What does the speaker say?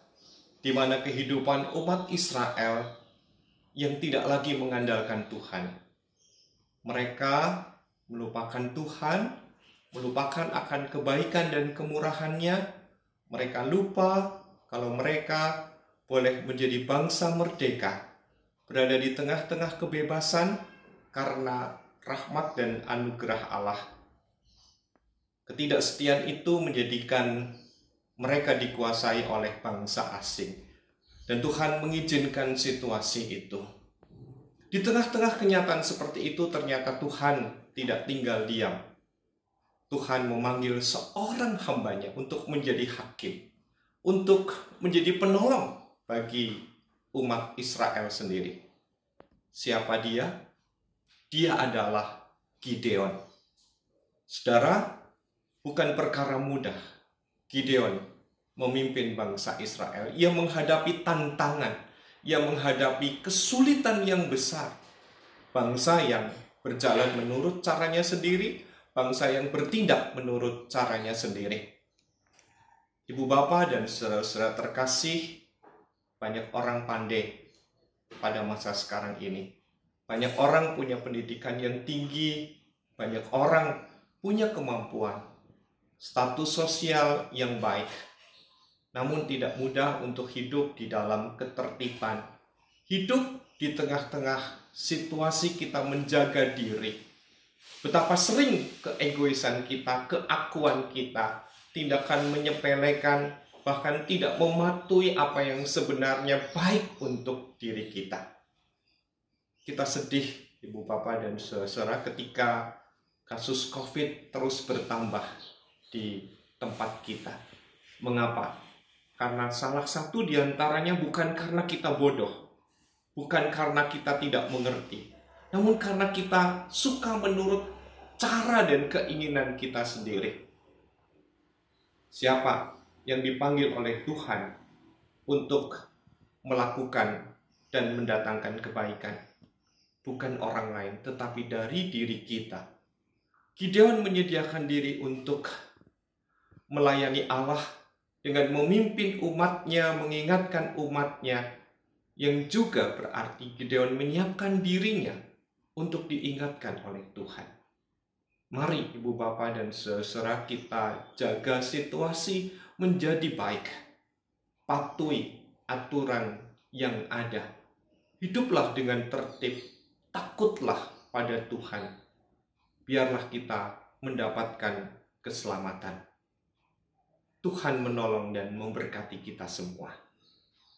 di mana kehidupan umat Israel yang tidak lagi mengandalkan Tuhan. Mereka melupakan Tuhan, melupakan akan kebaikan dan kemurahannya. Mereka lupa kalau mereka boleh menjadi bangsa merdeka, berada di tengah-tengah kebebasan karena rahmat dan anugerah Allah Ketidaksetiaan itu menjadikan mereka dikuasai oleh bangsa asing. Dan Tuhan mengizinkan situasi itu. Di tengah-tengah kenyataan seperti itu ternyata Tuhan tidak tinggal diam. Tuhan memanggil seorang hambanya untuk menjadi hakim. Untuk menjadi penolong bagi umat Israel sendiri. Siapa dia? Dia adalah Gideon. Saudara, bukan perkara mudah. Gideon memimpin bangsa Israel. Ia menghadapi tantangan, ia menghadapi kesulitan yang besar. Bangsa yang berjalan menurut caranya sendiri, bangsa yang bertindak menurut caranya sendiri. Ibu bapak dan saudara-saudara terkasih, banyak orang pandai pada masa sekarang ini. Banyak orang punya pendidikan yang tinggi, banyak orang punya kemampuan, status sosial yang baik, namun tidak mudah untuk hidup di dalam ketertiban. Hidup di tengah-tengah situasi kita menjaga diri. Betapa sering keegoisan kita, keakuan kita, tindakan menyepelekan, bahkan tidak mematuhi apa yang sebenarnya baik untuk diri kita. Kita sedih, Ibu Bapak dan Saudara, ketika kasus COVID terus bertambah di tempat kita. Mengapa? Karena salah satu di antaranya bukan karena kita bodoh, bukan karena kita tidak mengerti, namun karena kita suka menurut cara dan keinginan kita sendiri. Siapa yang dipanggil oleh Tuhan untuk melakukan dan mendatangkan kebaikan? Bukan orang lain, tetapi dari diri kita. Gideon menyediakan diri untuk melayani Allah dengan memimpin umatnya, mengingatkan umatnya, yang juga berarti Gideon menyiapkan dirinya untuk diingatkan oleh Tuhan. Mari ibu bapak dan saudara kita jaga situasi menjadi baik. Patuhi aturan yang ada. Hiduplah dengan tertib, takutlah pada Tuhan. Biarlah kita mendapatkan keselamatan. Tuhan menolong dan memberkati kita semua.